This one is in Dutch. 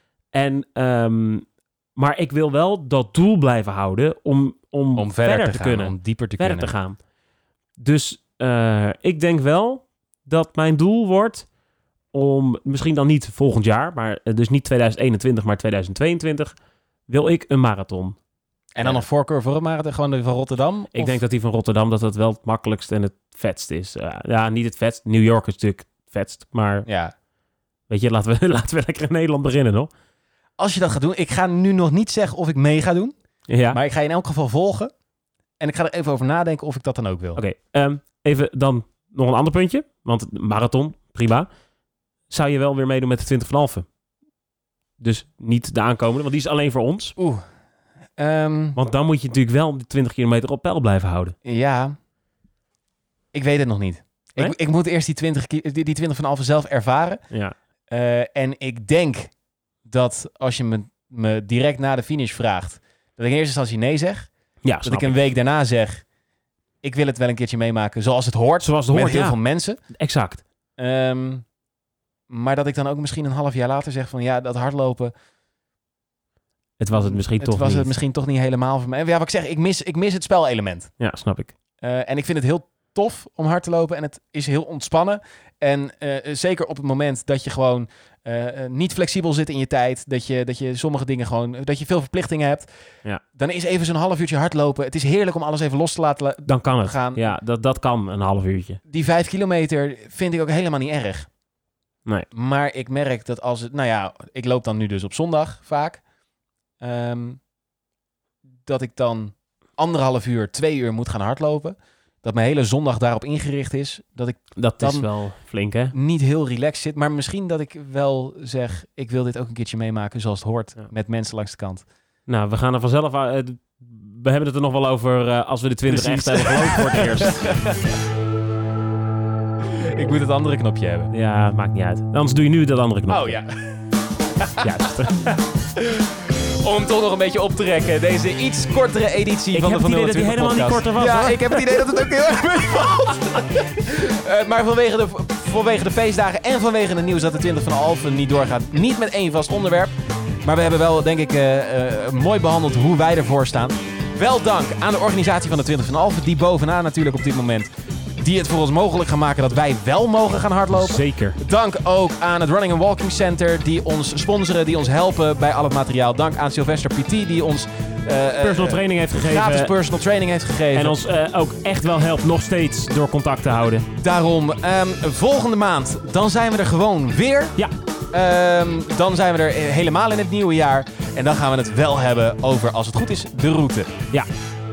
En, ehm, maar ik wil wel dat doel blijven houden om, om, Om verder, te, gaan, kunnen Mhm. om dieper te verder kunnen. te gaan. Dus eh, ik denk wel dat mijn doel wordt om, misschien dan niet volgend jaar, maar eh, dus niet 2021, maar 2022, wil ik een marathon. En dan Ja. een voorkeur voor een marathon, gewoon de van Rotterdam? Ik Of- denk dat die van Rotterdam dat dat wel het makkelijkst en het vetst is. Eh, ja, niet het vetst. New York is natuurlijk het vetst, maar Ja. weet je, laten we, laten we lekker in Nederland beginnen, hoor. Als je dat gaat doen, ik ga nu nog niet zeggen of ik mee ga doen, Ja. maar ik ga je in elk geval volgen. En ik ga er even over nadenken of ik dat dan ook wil. Oké, ehm, even dan nog een ander puntje. Want marathon, prima. Zou je wel weer meedoen met de 20 van Alphen? Dus niet de aankomende, want die is alleen voor ons. Oeh. Ehm, Want dan moet je natuurlijk wel de 20 kilometer op peil blijven houden. ja. Ik weet het nog niet. Nee? Ik, ik moet eerst die 20, ki- die, die 20 van Alphen zelf ervaren. Ja. Eh, en ik denk dat als je me, me direct na de finish vraagt, dat ik in eerste instantie nee zeg. Ja, Dat Ah, snap ik een ik. week daarna zeg, ik wil het wel een keertje meemaken zoals het hoort. Zoals het met hoort, heel ja. veel mensen. Exact. Ehm, maar dat ik dan ook misschien een half jaar later zeg van ja, dat hardlopen. Het was het misschien het toch was niet. het misschien toch niet helemaal voor mij. Ja, wat ik zeg, ik mis, ik mis het spelelement. Ja, snap ik. Eh, en ik vind het heel tof om hard te lopen. En het is heel ontspannen. En eh, zeker op het moment dat je gewoon eh, eh, niet flexibel zit in je tijd. Dat je, dat je sommige dingen gewoon. Dat je veel verplichtingen hebt. Ja. Dan is even zo'n half uurtje hardlopen. Het is heerlijk om alles even los te laten. la- Dan kan het. Gaan. Ja, dat, dat kan een half uurtje. Die vijf kilometer vind ik ook helemaal niet erg. Nee. Maar ik merk dat als het... Nou ja, ik loop dan nu dus op zondag vaak. ehm, dat ik dan anderhalf uur, twee uur moet gaan hardlopen. Dat mijn hele zondag daarop ingericht is. Dat ik Dat is Dan- wel flink, hè? niet heel relaxed zit. Maar misschien dat ik wel zeg... Ik wil dit ook een keertje meemaken zoals het hoort. Ja. Met mensen langs de kant. Nou, we gaan er vanzelf... eh, we hebben het er nog wel over eh, als we de 20 Precies. echt hebben gelopen voor het eerst. Ik moet het andere knopje hebben. Ja, maakt niet uit. Anders doe je nu dat andere knop. Oh ja. Juist. Om toch nog een beetje op te rekken. Deze iets kortere editie Ik van heb de het Van idee dat hij 020 helemaal niet podcast. korter was, Ja, hoor. ik heb het idee dat het ook heel erg meevalt. Eh, maar vanwege de, vanwege de feestdagen en vanwege het nieuws dat de 20 van Alphen niet doorgaat. Niet met één vast onderwerp. Maar we hebben wel, denk ik, eh, eh, mooi behandeld hoe wij ervoor staan. Wel dank aan de organisatie van de 20 van Alphen. Die bovenaan natuurlijk op dit moment. Die het voor ons mogelijk gaan maken dat wij wel mogen gaan hardlopen. Zeker. Dank ook aan het Running and Walking Center die ons sponsoren, die ons helpen bij al het materiaal. Dank aan Sylvester PT die ons eh, eh, Personal training heeft gegeven. gratis personal training heeft gegeven. en ons eh, ook echt wel helpt nog steeds door contact te houden. Daarom, ehm, volgende maand dan zijn we er gewoon weer. Ja, Ehm, dan zijn we er helemaal in het nieuwe jaar. En dan gaan we het wel hebben over, als het goed is, de route. ja.